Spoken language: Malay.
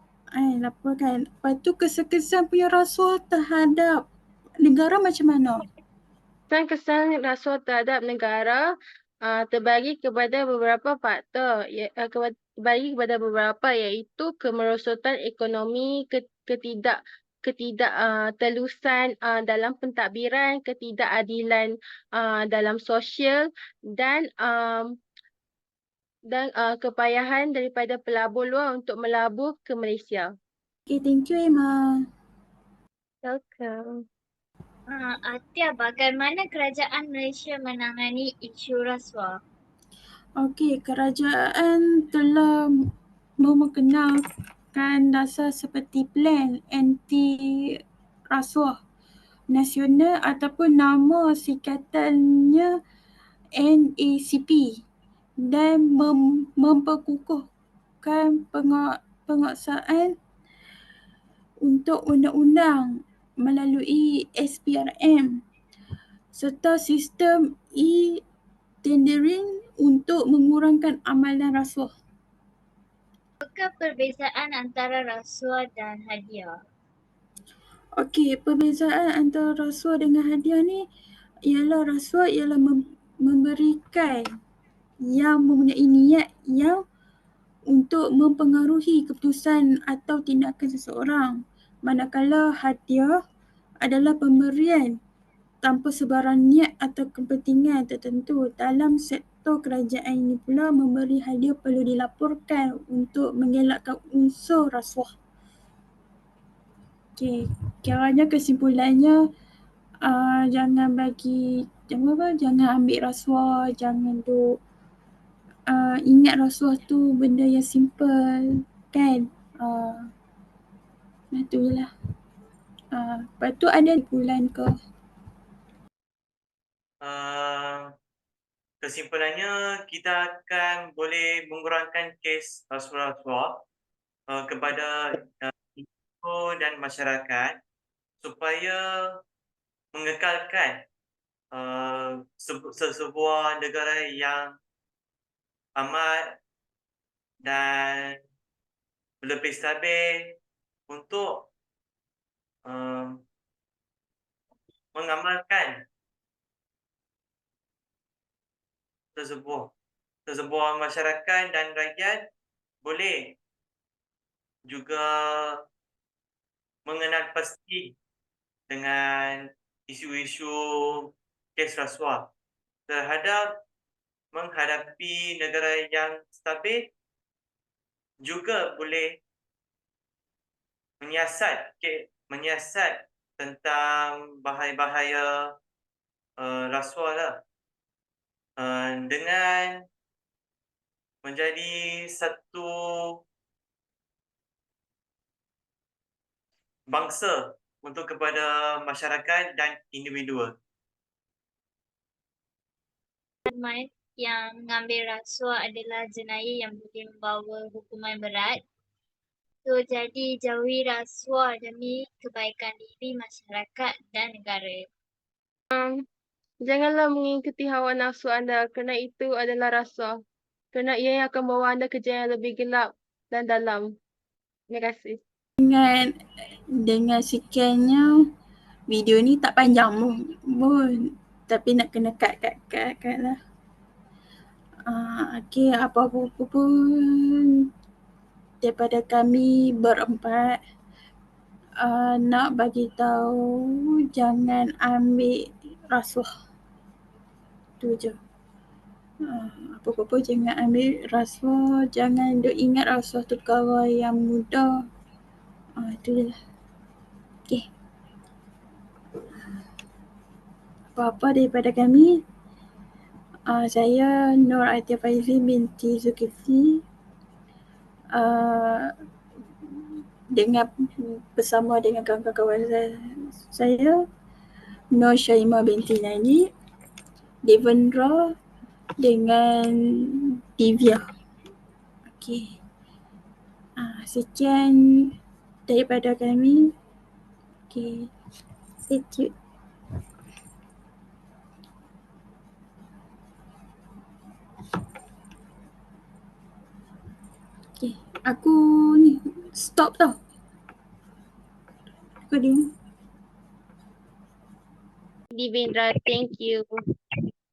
Eh, laporkan. Lepas tu kesan-kesan punya rasuah terhadap negara macam mana? Kesan-kesan rasuah terhadap negara uh, terbagi kepada beberapa faktor. Ya, uh, terbagi kepada beberapa iaitu kemerosotan ekonomi, ketidak ketidak uh, telusan uh, dalam pentadbiran, ketidakadilan uh, dalam sosial dan um, dan uh, kepayahan daripada pelabur luar untuk melabur ke Malaysia. Okay, thank you Emma. Welcome. Uh, Atia, bagaimana kerajaan Malaysia menangani isu rasuah? Okey, kerajaan telah memperkenalkan dasar seperti plan anti rasuah nasional ataupun nama singkatannya NACP dan mem- memperkukuhkan penguasaan untuk undang-undang melalui SPRM serta sistem e-tendering untuk mengurangkan amalan rasuah. Apakah perbezaan antara rasuah dan hadiah? Okey, perbezaan antara rasuah dengan hadiah ni ialah rasuah ialah mem- memberikan yang mempunyai niat yang untuk mempengaruhi keputusan atau tindakan seseorang. Manakala hadiah adalah pemberian tanpa sebarang niat atau kepentingan tertentu. Dalam sektor kerajaan ini pula memberi hadiah perlu dilaporkan untuk mengelakkan unsur rasuah. Okey, kiranya kesimpulannya uh, jangan bagi jangan apa jangan ambil rasuah, jangan duk uh, ingat rasuah tu benda yang simple kan uh, nah tu je lah Uh, lepas tu ada bulan ke? Kesimpulannya, kita akan boleh mengurangkan kes rasuah-rasuah uh, kepada uh, individu dan masyarakat supaya mengekalkan uh, sebu- sesebuah negara yang amat dan lebih stabil untuk um, mengamalkan sesebuah sesebuah masyarakat dan rakyat boleh juga mengenal pasti dengan isu-isu kes rasuah terhadap menghadapi negara yang stabil juga boleh menyiasat ke, menyiasat tentang bahaya-bahaya uh, rasuah lah uh, dengan menjadi satu bangsa untuk kepada masyarakat dan individu. Firman yang mengambil rasuah adalah jenayah yang boleh membawa hukuman berat. So, jadi jauhi rasuah demi kebaikan diri masyarakat dan negara. Janganlah mengikuti hawa nafsu anda kerana itu adalah rasuah. Kerana ia yang akan membawa anda ke jalan yang lebih gelap dan dalam. Terima kasih. Dengan dengan sekiannya video ni tak panjang pun. Tapi nak kena cut cut cut, cut lah. Uh, okay, apa-apa pun daripada kami berempat uh, nak bagi tahu jangan ambil rasuah. Tu je. Uh, apa-apa jangan ambil rasuah, jangan duk ingat rasuah tu perkara yang mudah. Uh, itu je lah. Okay. Apa-apa daripada kami. Uh, saya Nur Atia Faizi binti Zulkifli. Uh, dengan bersama dengan kawan-kawan saya, saya Nur Syaimah binti Nani, Devendra dengan Divya. Okey. Uh, sekian daripada kami. Okey. Stay tuned. Okay, aku ni stop tau. Recording. Divindra, thank you.